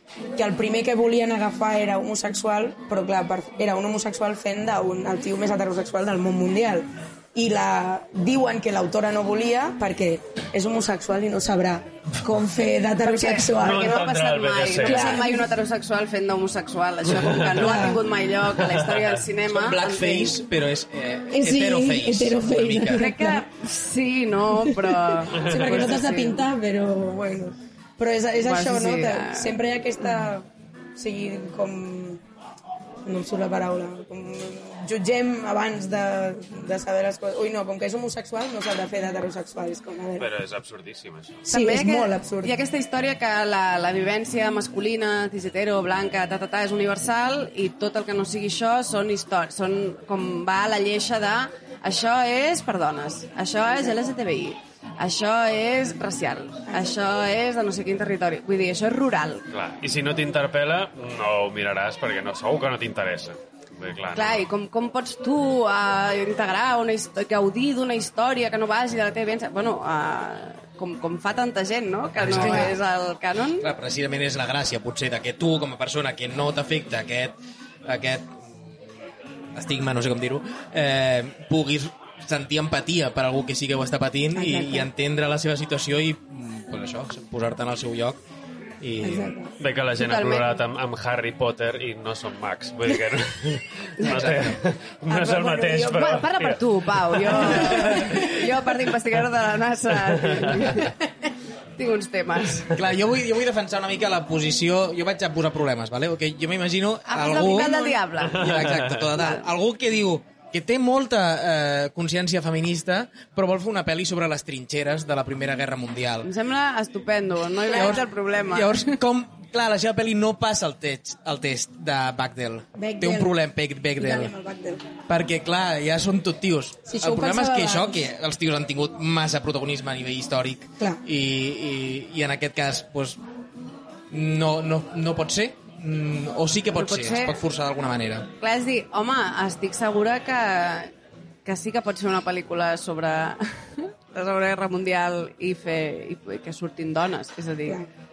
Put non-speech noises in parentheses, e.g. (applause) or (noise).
que el primer que volien agafar era homosexual, però clar, per, era un homosexual fent d'un el tio més heterosexual del món mundial. I la, diuen que l'autora no volia perquè és homosexual i no sabrà com fer d'heterosexual. No Perquè no ha passat mai. No ha passat mai un heterosexual fent d'homosexual. Això com que no ha tingut mai lloc a la història del cinema. Com blackface, però és eh, sí, heteroface. heteroface. Crec que sí, no, però... Sí, perquè no t'has de pintar, però bueno. Però és, és Bueno, això, no? sí, Que eh. sempre hi ha aquesta... O sigui, com... No em surt la paraula. Com jutgem abans de, de saber les coses. Ui, no, com que és homosexual no s'ha de fer d'heterosexual. És com, a veure... Però és absurdíssim, això. Sí, També és que molt absurd. Hi ha aquesta història que la, la vivència masculina, cis-hetero, blanca, ta, ta, ta, és universal i tot el que no sigui això són històries, són com va a la lleixa de això és per dones, això és LGTBI, això és racial, això és de no sé quin territori. Vull dir, això és rural. Clar. I si no t'interpel·la, no ho miraràs perquè no, segur que no t'interessa. Clar, Clar, i com, com pots tu uh, integrar una gaudir d'una història que no vagi de la teva vivència? Bueno, uh, com, com fa tanta gent, no?, que no és el cànon. Clar, precisament és la gràcia, potser, de que tu, com a persona que no t'afecta aquest, aquest estigma, no sé com dir-ho, eh, puguis sentir empatia per algú que sí que ho està patint i, i entendre la seva situació i mm, pues això, posar-te en el seu lloc i... Exacte. Bé que la gent Totalment. ha plorat amb, amb Harry Potter i no són mags. Vull dir que no, (laughs) no, té, no és el mateix, però... Bueno, parla per tu, Pau. Jo, (laughs) jo a part d'investigador de la NASA, tinc, uns temes. Clar, jo vull, jo vull defensar una mica la posició... Jo vaig a posar problemes, ¿vale? Okay? Jo m'imagino Ah, algú... l'advocat del diable. Ja, exacte, total. Algú que diu que té molta eh, consciència feminista, però vol fer una pel·li sobre les trinxeres de la Primera Guerra Mundial. Em sembla estupendo, no hi veig el problema. Llavors, com... Clar, la seva pel·li no passa el test, el test de Bechdel. Bechdel. Té un problema, Bechdel. Bechdel. Perquè, clar, ja són tot tios. Això el problema és que això, que els tios han tingut massa protagonisme a nivell històric Clar. i, i, i en aquest cas, doncs, no, no, no pot ser? Mm, o sí que pot, No pot ser, ser. es pot forçar d'alguna manera? Clar, és dir, home, estic segura que, que sí que pot ser una pel·lícula sobre (laughs) la Segona Guerra Mundial i, fer, i que surtin dones, és a dir,